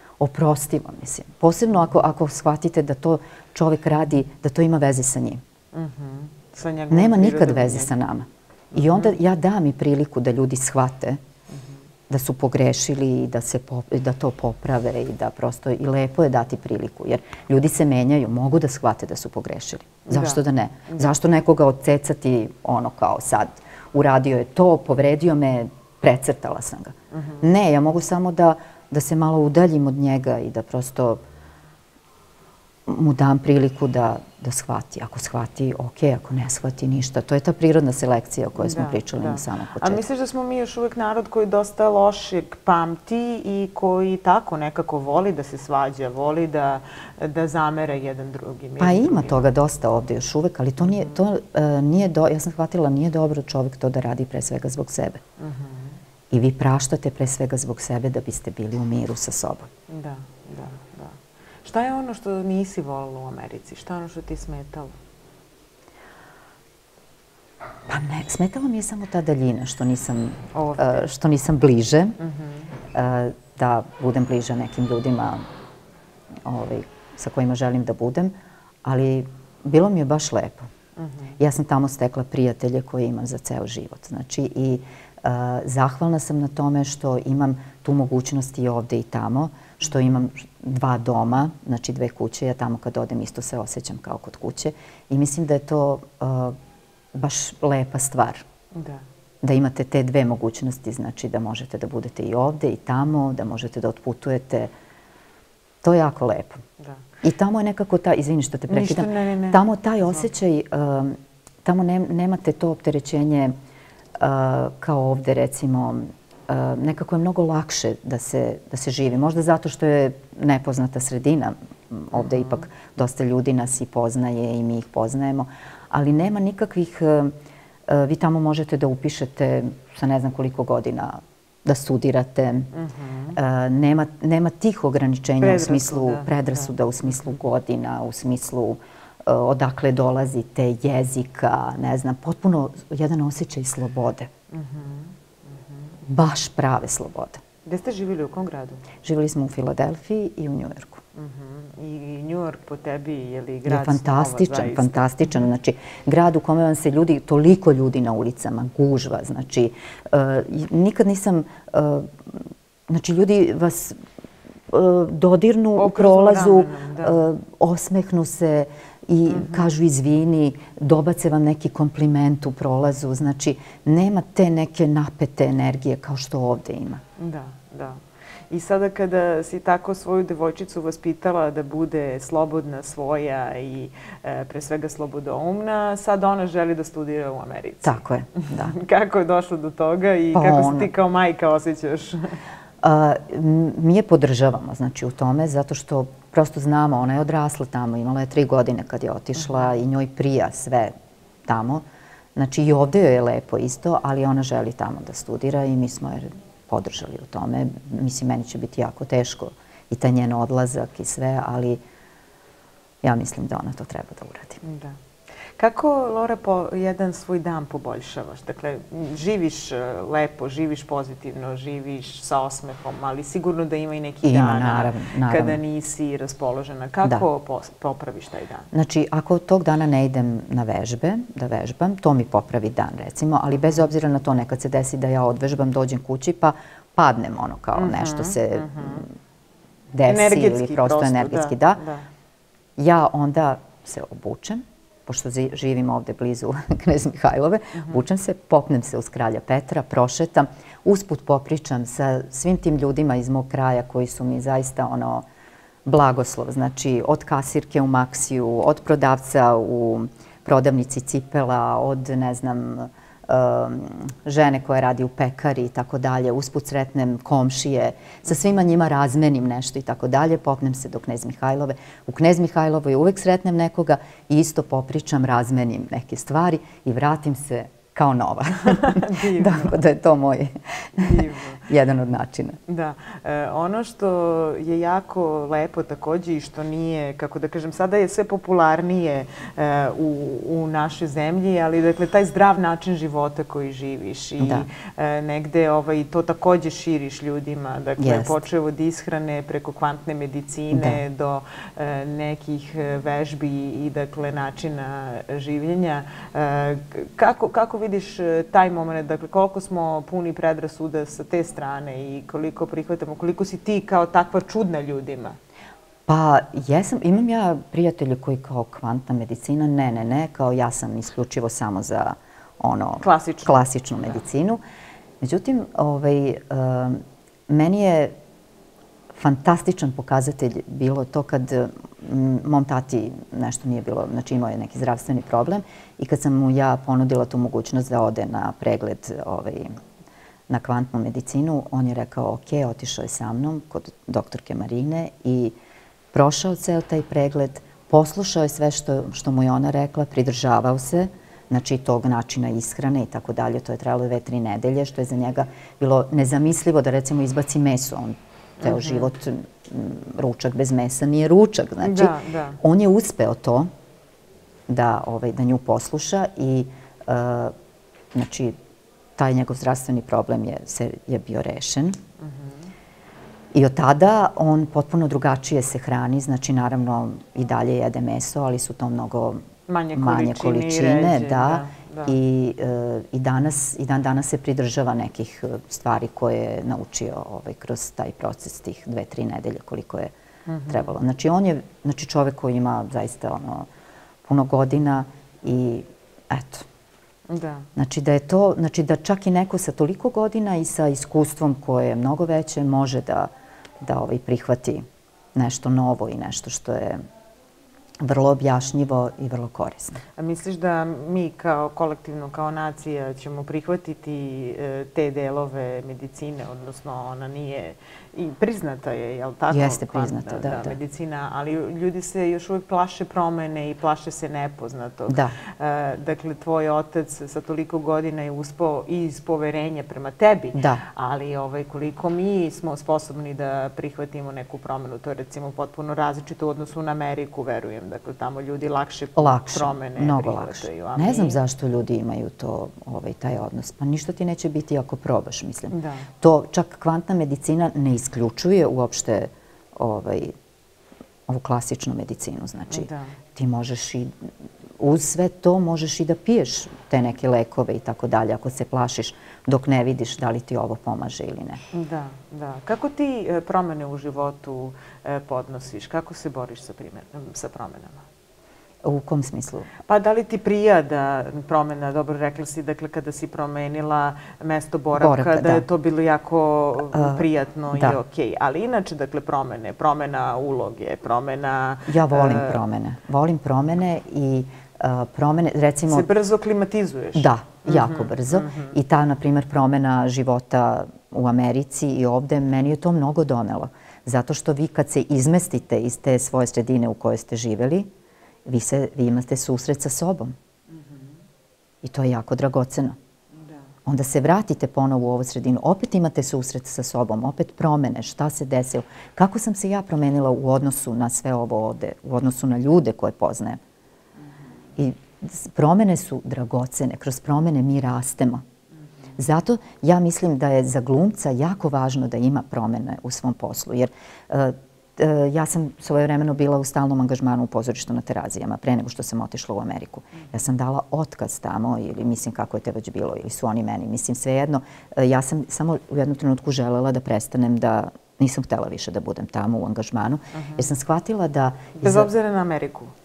oprostivo, mislim. Posebno ako, ako shvatite da to čovjek radi, da to ima veze sa njim. Sa njegovom Nema nikad veze sa nama. I onda ja dam i priliku da ljudi shvate da su pogrešili i da, se pop- da to poprave i da prosto i lepo je dati priliku. Jer ljudi se menjaju, mogu da shvate da su pogrešili. Zašto da, ne? Zašto nekoga odcecati ono kao sad? Uradio je to, povredio me, precrtala sam ga. Ne, ja mogu samo da, da se malo udaljim od njega i da prosto mu dam priliku da, da shvati. Ako shvati, ok, ako ne shvati ništa. To je ta prirodna selekcija o kojoj smo Da, pričali da. na samom A početku. misliš da smo mi još uvijek narod koji dosta lošeg pamti i koji tako nekako voli da se svađa, voli da, da zamere jedan drugim? Pa jedan ima drugim? toga dosta ovdje još uvek, ali to nije, to, e, nije do, ja sam shvatila, nije dobro čovjek to da radi pre svega zbog sebe. I vi praštate pre svega zbog sebe da biste bili u miru sa sobom. Da, da. Šta je ono što nisi volila u Americi? Šta je ono što ti smetalo? Pa ne, smetala mi je samo ta daljina, što nisam, Ovdje. e, što nisam bliže, e, da budem bliža nekim ljudima ovaj, sa kojima želim da budem, ali bilo mi je baš lepo. Ja sam tamo stekla prijatelje koje imam za ceo život. Znači, i e, zahvalna sam na tome što imam tu mogućnost i ovde i tamo, što imam dva doma, znači dve kuće. Ja tamo kad odem isto se osjećam kao kod kuće. I mislim da je to baš lepa stvar Da. da imate te dve mogućnosti, znači da možete da budete i ovde i tamo, da možete da otputujete. To je jako lepo. Da. I tamo je nekako ta, izvini što te prekidam, ne, ne, ne. tamo taj osjećaj, um, tamo ne, nemate to opterećenje kao ovde recimo, nekako je mnogo lakše da se, da se živi. Možda zato što je nepoznata sredina, ovde Mhm. ipak dosta ljudi nas i poznaje i mi ih poznajemo, ali nema nikakvih, vi tamo možete da upišete sa ne znam koliko godina da studirate, Uh, nema, nema tih ograničenja u Predrasuda, smislu da. predrasuda, u smislu godina, u smislu odakle dolazite, jezika, ne znam, potpuno jedan osjećaj slobode. Baš prave slobode. Gde ste živjeli u kom gradu? Živjeli smo u Filadelfiji i u Njujorku. I New York po tebi je li Je grad fantastičan, snova zaista? fantastičan. Znači, grad u kome vam se ljudi, toliko ljudi na ulicama, gužva, znači, uh, i nikad nisam, uh, znači, ljudi vas dodirnu u prolazu, ramenom, osmehnu se i kažu izvini, dobace vam neki kompliment u prolazu. Znači, nema te neke napete energije kao što ovde ima. Da, da. I sada kada si tako svoju devojčicu vaspitala da bude slobodna svoja i e, pre svega slobodoumna, sad ona želi da studira u Americi. Tako je, da. Kako je došlo do toga i Pa kako se ti kao majka osjećaš? A, mi je podržavamo znači, u tome zato što prosto znamo, ona je odrasla tamo, imala je tri godine kad je otišla i njoj prija sve tamo. Znači i ovdje joj je lepo isto, ali ona želi tamo da studira i mi smo je podržali u tome. Mislim, meni će biti jako teško i taj njen odlazak i sve, ali ja mislim da ona to treba da uradi. Da. Kako, Lora, po jedan svoj dan poboljšavaš? Dakle, živiš e, lepo, živiš pozitivno, živiš sa osmehom, ali sigurno da ima i neki Ima, dana naravno, naravno. kada nisi raspoložena. Kako pos- popraviš taj dan? Znači, ako tog dana ne idem na vežbe, da vežbam, to mi popravi dan, recimo, ali bez obzira na to nekad se desi da ja odvežbam, dođem kući pa padnem ono kao nešto se desi ili Energetski prosto, prosto, energetski, da, da. da. Ja onda se obučem, pošto živim ovde blizu Knez Mihajlove, obučem se, popnem se uz kralja Petra, prošetam, usput popričam sa svim tim ljudima iz mog kraja koji su mi zaista ono blagoslov, znači od kasirke u Maksiju, od prodavca u prodavnici cipela, od, ne znam, Um, žene koje radi u pekari i tako dalje, usput sretnem komšije, sa svima njima razmenim nešto i tako dalje, popnem se do Knez Mihajlove. U Knez Mihajlovoj uvek sretnem nekoga i isto popričam, razmenim neke stvari i vratim se kao nova. Divno. Tako da je to moj jedan od načina. Da. E, ono što je jako lepo također i što nije, kako da kažem, sada je sve popularnije e, u, u našoj zemlji, ali dakle, taj zdrav način života koji živiš i da. E, negde ovaj, to također širiš ljudima. Dakle, Jest. počeo od ishrane preko kvantne medicine da. do e, nekih vežbi i dakle, načina življenja. E, kako, kako vidiš e, taj moment, dakle koliko smo puni predrasuda sa te strane i koliko prihvatamo, koliko si ti kao takva čudna ljudima? Pa, jesam, imam ja prijatelje koji kao kvantna medicina, ne, ne, ne, kao ja sam isključivo samo za ono, klasičnu, klasičnu medicinu. Međutim, ovaj, um, meni je fantastičan pokazatelj bilo to kad mm, mom tati nešto nije bilo, znači imao je neki zdravstveni problem i kad sam mu ja ponudila tu mogućnost da ode na pregled ovaj, na kvantnu medicinu, on je rekao ok, otišao je sa mnom kod doktorke Marine i prošao ceo taj pregled, poslušao je sve što, što mu je ona rekla, pridržavao se, znači tog načina ishrane i tako dalje. To je trajalo dve, tri nedelje, što je za njega bilo nezamislivo da recimo izbaci meso. On teo mhm. život ručak bez mesa nije ručak. Znači, da, da. on je uspeo to da, ovaj, da nju posluša i uh, znači, taj njegov zdravstveni problem je, se, je bio rešen. Uh I od tada on potpuno drugačije se hrani, znači naravno i dalje jede meso, ali su to mnogo manje, manje količine. da. da. I, e, i, danas, i dan danas se pridržava nekih e, stvari koje je naučio ovaj, kroz taj proces tih dve, tri nedelje koliko je mhm. trebalo. Znači, on je znači, čovek koji ima zaista ono, puno godina i eto. Da. Znači da je to, znači da čak i neko sa toliko godina i sa iskustvom koje je mnogo veće može da, da ovaj, prihvati nešto novo i nešto što je vrlo objašnjivo i vrlo korisno. A misliš da mi kao kolektivno, kao nacija ćemo prihvatiti e, te delove medicine, odnosno ona nije i priznata je, je li tako? Jeste priznata, da, da. Medicina, ali ljudi se još uvijek plaše promene i plaše se nepoznatog. Da. E, dakle, tvoj otac sa toliko godina je uspao iz poverenja prema tebi, da. ali ovaj, koliko mi smo sposobni da prihvatimo neku promenu, to je recimo potpuno različito u odnosu na Ameriku, verujem. Dakle, tamo ljudi lakše, lakše promene mnogo lakše. A ne znam zašto ljudi imaju to, ovaj, taj odnos. Pa ništa ti neće biti ako probaš, mislim. Da. To čak kvantna medicina ne isključuje uopšte ovaj, ovu klasičnu medicinu. Znači, da. ti možeš i uz sve to možeš i da piješ te neke lekove i tako dalje ako se plašiš dok ne vidiš da li ti ovo pomaže ili ne. Da, da. Kako ti e, promene u životu e, podnosiš? Kako se boriš sa, primjer, sa promenama? U kom smislu? Pa da li ti prija da promena, dobro rekla si, dakle kada si promenila mesto boravka, boravka da je to bilo jako prijatno uh, i okej. Okay. Ali inače, dakle, promene, promena uloge, promena... Ja volim uh, promene. Volim promene i uh, promene, recimo... Se brzo klimatizuješ? Da, jako mm -hmm, brzo. Mm -hmm. I ta, na primjer, promena života u Americi i ovde, meni je to mnogo donelo. Zato što vi kad se izmestite iz te svoje sredine u kojoj ste živeli, vi, se, vi imate susret sa sobom. I to je jako dragoceno. Onda se vratite ponovo u ovu sredinu, opet imate susret sa sobom, opet promene, šta se desilo, kako sam se ja promenila u odnosu na sve ovo ovde, u odnosu na ljude koje poznajem. I promene su dragocene, kroz promene mi rastemo. Zato ja mislim da je za glumca jako važno da ima promene u svom poslu, jer E, ja sam svoje vremeno bila u stalnom angažmanu u pozorištu na terazijama pre nego što sam otišla u Ameriku. Ja sam dala otkaz tamo ili mislim kako je te već bilo ili su oni meni. Mislim svejedno, e, ja sam samo u jednu trenutku želela da prestanem da nisam htjela više da budem tamo u angažmanu jer sam shvatila da... Bez obzira na Ameriku?